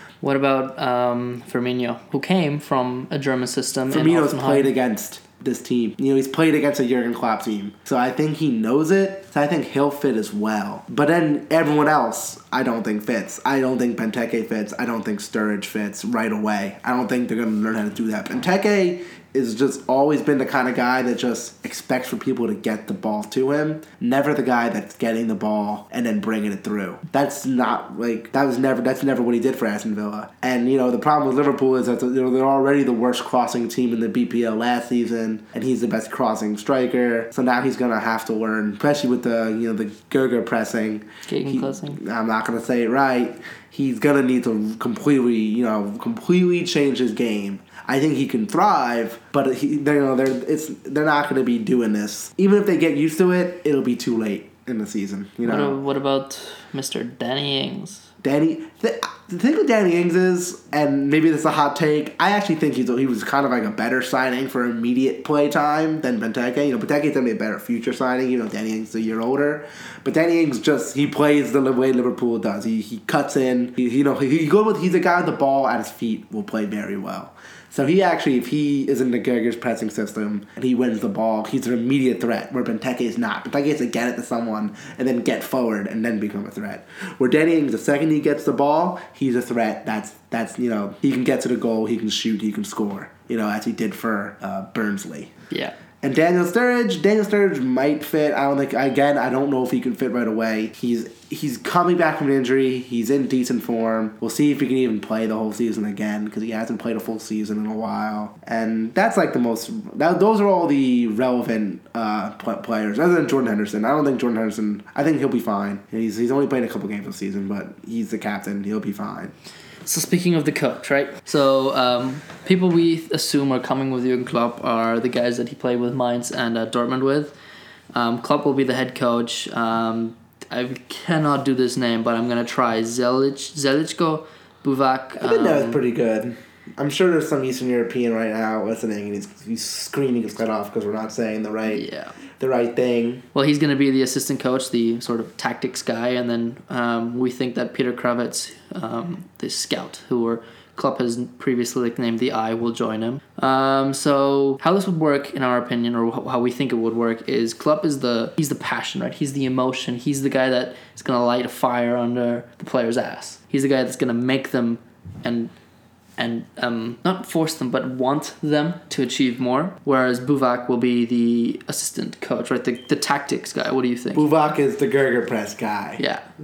What about um, Firmino, who came from a German system? in Firmino's played against this team. You know, he's played against a Jurgen Klopp team. So I think he knows it. So I think he'll fit as well. But then everyone else, I don't think fits. I don't think Benteke fits. I don't think Sturridge fits right away. I don't think they're going to learn how to do that. Benteke is just always been the kind of guy that just expects for people to get the ball to him. Never the guy that's getting the ball and then bringing it through. That's not like that was never that's never what he did for Aston Villa. And you know the problem with Liverpool is that you know they're already the worst crossing team in the BPL last season, and he's the best crossing striker. So now he's gonna have to learn, especially with the you know the Gerger pressing. Gegenpressing. I'm not gonna say it right. He's gonna need to completely, you know, completely change his game. I think he can thrive, but he, they're, you know, they're it's they're not gonna be doing this. Even if they get used to it, it'll be too late in the season. You know, a- what about Mr. Danny Ings? Danny. The, thing with Danny Ings is, and maybe this is a hot take. I actually think he's he was kind of like a better signing for immediate play time than Benteke. You know, Benteke's gonna be a better future signing. You know, Danny Ings is a year older, but Danny Ings just he plays the way Liverpool does. He he cuts in. He, you know, he, he go with he's a guy with the ball at his feet will play very well. So he actually, if he is in the Gerger's pressing system and he wins the ball, he's an immediate threat. Where Benteke is not. Benteke has to get it to someone and then get forward and then become a threat. Where Danny Ings, the second he gets the ball, he's a threat. That's that's you know he can get to the goal, he can shoot, he can score. You know as he did for uh, Burnley. Yeah. And Daniel Sturridge, Daniel Sturridge might fit. I don't think again. I don't know if he can fit right away. He's he's coming back from an injury. He's in decent form. We'll see if he can even play the whole season again because he hasn't played a full season in a while. And that's like the most. That, those are all the relevant uh, players other than Jordan Henderson. I don't think Jordan Henderson. I think he'll be fine. He's he's only played a couple games this season, but he's the captain. He'll be fine. So speaking of the coach, right? So um, people we assume are coming with Jurgen Klopp are the guys that he played with Mainz and uh, Dortmund with. Um, Klopp will be the head coach. Um, I cannot do this name, but I'm gonna try Zelic, Zelichko, Buvak. I think that was um, pretty good. I'm sure there's some Eastern European right now listening, and he's, he's screaming his head off because we're not saying the right yeah. The right thing. Well, he's going to be the assistant coach, the sort of tactics guy, and then um, we think that Peter Krawietz, um, the scout, who were Klopp has previously nicknamed the Eye, will join him. Um, so how this would work, in our opinion, or how we think it would work, is Klopp is the he's the passion, right? He's the emotion. He's the guy that is going to light a fire under the player's ass. He's the guy that's going to make them and and um, not force them, but want them to achieve more. Whereas Buvak will be the assistant coach, right? The, the tactics guy. What do you think? Buvak is the Gerger press guy. yeah,